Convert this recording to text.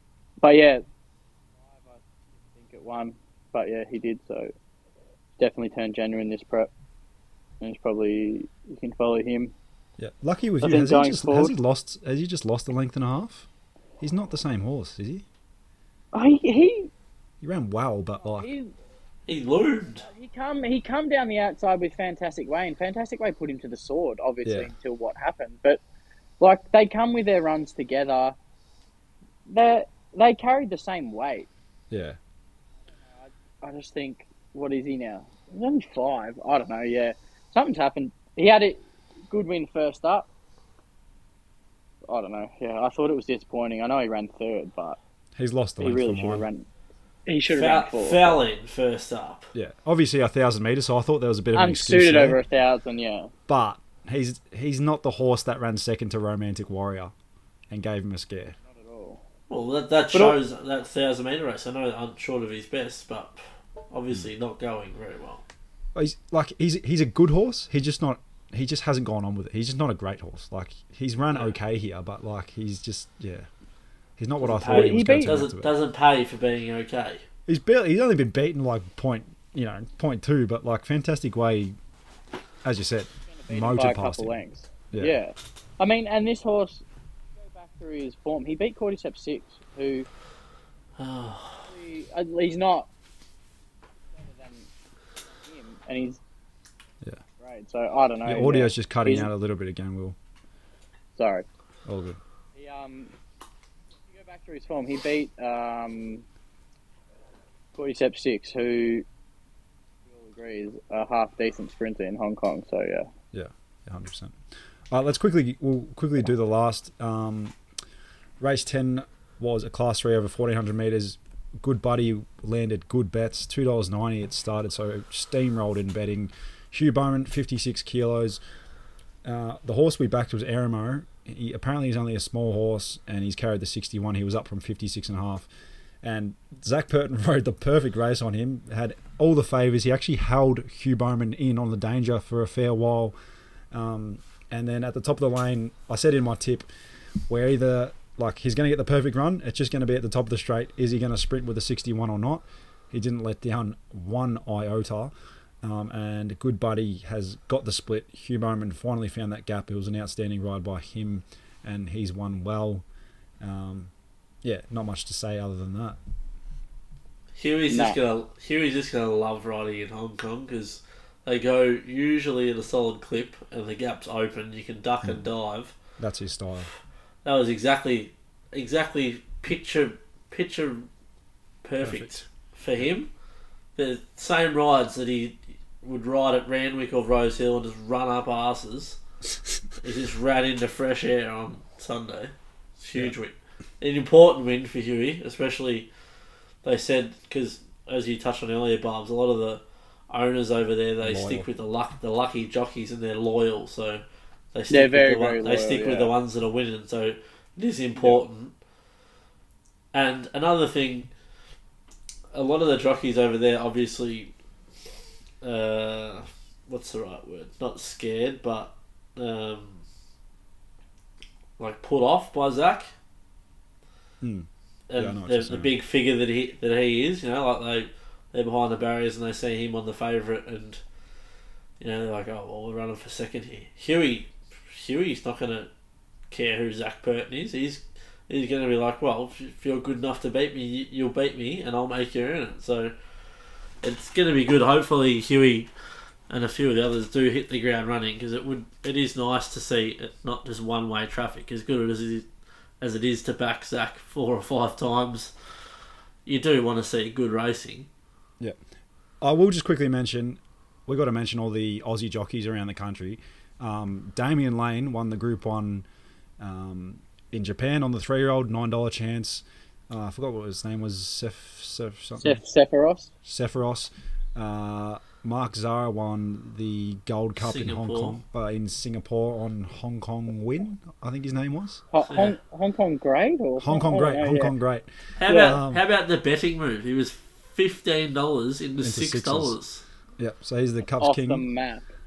but yeah, I think it won. But yeah, he did. So definitely turned genuine this prep. And it's probably you can follow him. Yeah, lucky with I you. think Has he going just has he lost? Has he just lost a length and a half? He's not the same horse, is he? Oh, he he He ran well, but like he, He loomed. he come he come down the outside with Fantastic Way, and Fantastic Way put him to the sword, obviously, Yeah. until what happened. But like they come with their runs together. They they carried the same weight. yeah, I just think, what is he now? He's only five. I don't know. Yeah, something's happened. He had a good win first up. I don't know. Yeah, I thought it was disappointing. I know he ran third, but he's lost the he really should have ran. He should have Fell, ran four. fell in first up. Yeah, obviously a thousand meters, so I thought there was a bit of an excuse Unsuited over a thousand. Yeah, But he's he's not the horse that ran second to Romantic Warrior, and gave him a scare. not at all. Well, that, that But al- shows that thousand meter race. I know I'm short of his best, but obviously hmm. not going very well. He's like he's he's a good horse. He's just not. He just hasn't gone on with it. He's just not a great horse. Like he's run okay here, but like he's just yeah. He's not what I Doesn't thought pay. he was He going to turn Doesn't into. doesn't pay for being okay. He's barely. He's only been beaten like point. You know, point two, but like fantastic way. As you said, Beat him by motor a past couple him. lengths. Yeah. Yeah. I mean, and this horse, go back through his form. He beat Cordyceps six, who he, uh, he's not better than him, and he's Yeah. great. So I don't know. Your audio's yeah. just cutting He's- out a little bit again. Will Sorry. all good. He um, through his form, he beat um, Cordyceps six, who we all agree is a half decent sprinter in Hong Kong. So yeah. yeah, hundred percent. Let's quickly we'll quickly do the last um, race. Ten was a class three over fourteen hundred meters. Good Buddy landed good bets. Two dollars ninety it started, so steamrolled in betting. Hugh Bowman, fifty six kilos. Uh, the horse we backed was Eremo. He, apparently he's only a small horse and he's carried the 61. He was up from 56 and a half. And Zac Purton rode the perfect race on him, had all the favours. He actually held Hugh Bowman in on the danger for a fair while. Um, and then at the top of the lane, I said in my tip, where either like he's going to get the perfect run, it's just going to be at the top of the straight. Is he going to sprint with a 61 or not? He didn't let down one iota. Um, and a Good Buddy has got the split. Hugh Bowman finally found that gap. It was an outstanding ride by him, and he's won well. Um, yeah, not much to say other than that. Huey's Nah. just gonna Huey's just gonna love riding in Hong Kong because they go usually in a solid clip and the gap's open. You can duck and dive. That's his style. That was exactly exactly picture picture perfect, Perfect. for him. The same rides that he would ride at Randwick or Rose Hill and just run up asses. he just ran into fresh air on Sunday. It's huge win. An important win for Huey, especially they said because as you touched on earlier, Barbs, a lot of the owners over there they Loyal. stick with the luck the lucky jockeys and they're loyal, so they stick They're with very, the one- very they loyal, stick with the ones that are winning. So it is important. And another thing, a lot of the jockeys over there obviously, uh, what's the right word? Not scared, but um, like put off by Zac. Hmm. And Yeah, I know what the, the big figure that he that he is, you know, like they they're behind the barriers and they see him on the favourite, and you know they're like, oh well, we're running for second here. Huey, Huey's not gonna care who Zac Purton is. He's he's gonna be like, well, if you're good enough to beat me, you'll beat me, and I'll make you earn it. So it's gonna be good. Hopefully, Huey and a few of the others do hit the ground running because it would it is nice to see it not just one way traffic as good as it is as it is to back Zac four or five times. You do want to see good racing. Yeah, I will just quickly mention we've got to mention all the Aussie jockeys around the country. Um, Damian Lane won the Group One um, in Japan on the three-year-old nine dollar chance. Uh, I forgot what his name was. Sef, Sef something. Seth Sephiroth. Sephiros. Uh, Mark Zara won the Gold Cup in Hong Singapore. Kong, uh, in Singapore on Hong Kong Win. I think his name was Ho- Hong, Hong Kong Great or Hong Kong I don't Great. Hong. Kong Great. How Yeah. about Um, how about the betting move? He was fifteen dollars into, Into six sixes. dollars. Yep. So he's the Cups off King. the map.